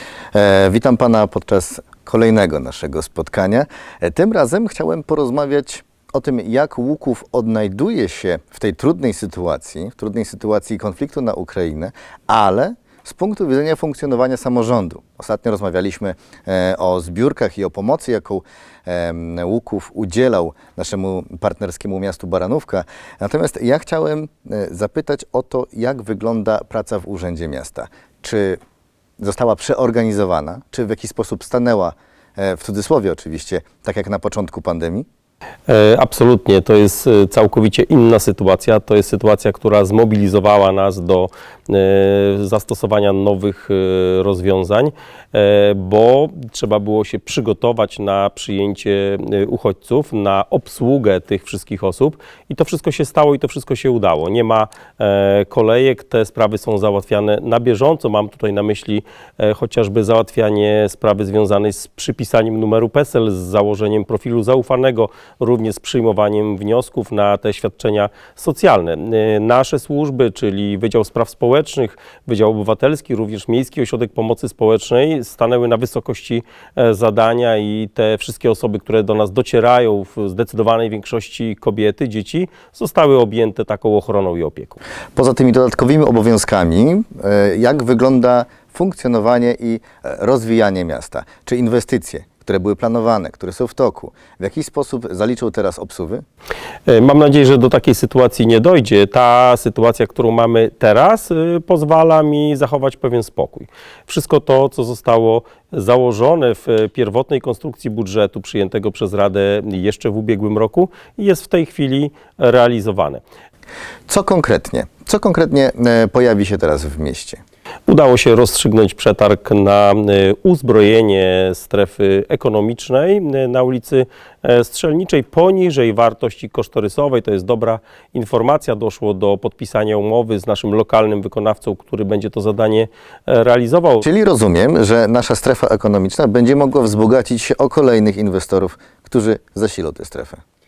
E, witam pana podczas kolejnego naszego spotkania. E, tym razem chciałem porozmawiać o tym, jak Łuków odnajduje się w tej trudnej sytuacji, w trudnej sytuacji konfliktu na Ukrainę, ale z punktu widzenia funkcjonowania samorządu. Ostatnio rozmawialiśmy e, o zbiórkach i o pomocy, jaką em, Łuków udzielał naszemu partnerskiemu miastu Baranówka. Natomiast ja chciałem e, zapytać o to, jak wygląda praca w Urzędzie Miasta. Czy została przeorganizowana, czy w jakiś sposób stanęła, e, w cudzysłowie oczywiście, tak jak na początku pandemii? E, Absolutnie, to jest e, całkowicie inna sytuacja. To jest sytuacja, która zmobilizowała nas do e, zastosowania nowych rozwiązań, bo trzeba było się przygotować na przyjęcie uchodźców, na obsługę tych wszystkich osób i to wszystko się stało i to wszystko się udało. Nie ma kolejek, te sprawy są załatwiane na bieżąco. Mam tutaj na myśli chociażby załatwianie sprawy związanej z przypisaniem numeru PESEL, z założeniem profilu zaufanego, również z przyjmowaniem wniosków na te świadczenia socjalne. E, Nasze służby, czyli Wydział Spraw Społecznych, Wydział Obywatelski, również Miejski Ośrodek Pomocy Społecznej stanęły na wysokości e, zadania i te wszystkie osoby, które do nas docierają, w zdecydowanej większości kobiety, dzieci, zostały objęte taką ochroną i opieką. Poza tymi dodatkowymi obowiązkami, e, jak wygląda funkcjonowanie i e, rozwijanie miasta? Czy inwestycje, które były planowane, które są w toku, w jakiś sposób zaliczą teraz obsuwy? E, Mam nadzieję, że do takiej sytuacji nie dojdzie. Ta sytuacja, którą mamy teraz, y, pozwala mi zachować pewien spokój. Wszystko to, co zostało założone w e, pierwotnej konstrukcji budżetu przyjętego przez Radę jeszcze w ubiegłym roku, jest w tej chwili realizowane. Co konkretnie? Co konkretnie e, pojawi się teraz w mieście? Udało się rozstrzygnąć przetarg na y, uzbrojenie strefy ekonomicznej y, na ulicy e, Strzelniczej poniżej wartości kosztorysowej. To jest dobra informacja. Doszło do podpisania umowy z naszym lokalnym wykonawcą, który będzie to zadanie e, realizował. Czyli rozumiem, że nasza strefa ekonomiczna będzie mogła wzbogacić się o kolejnych inwestorów, którzy zasilą tę strefę.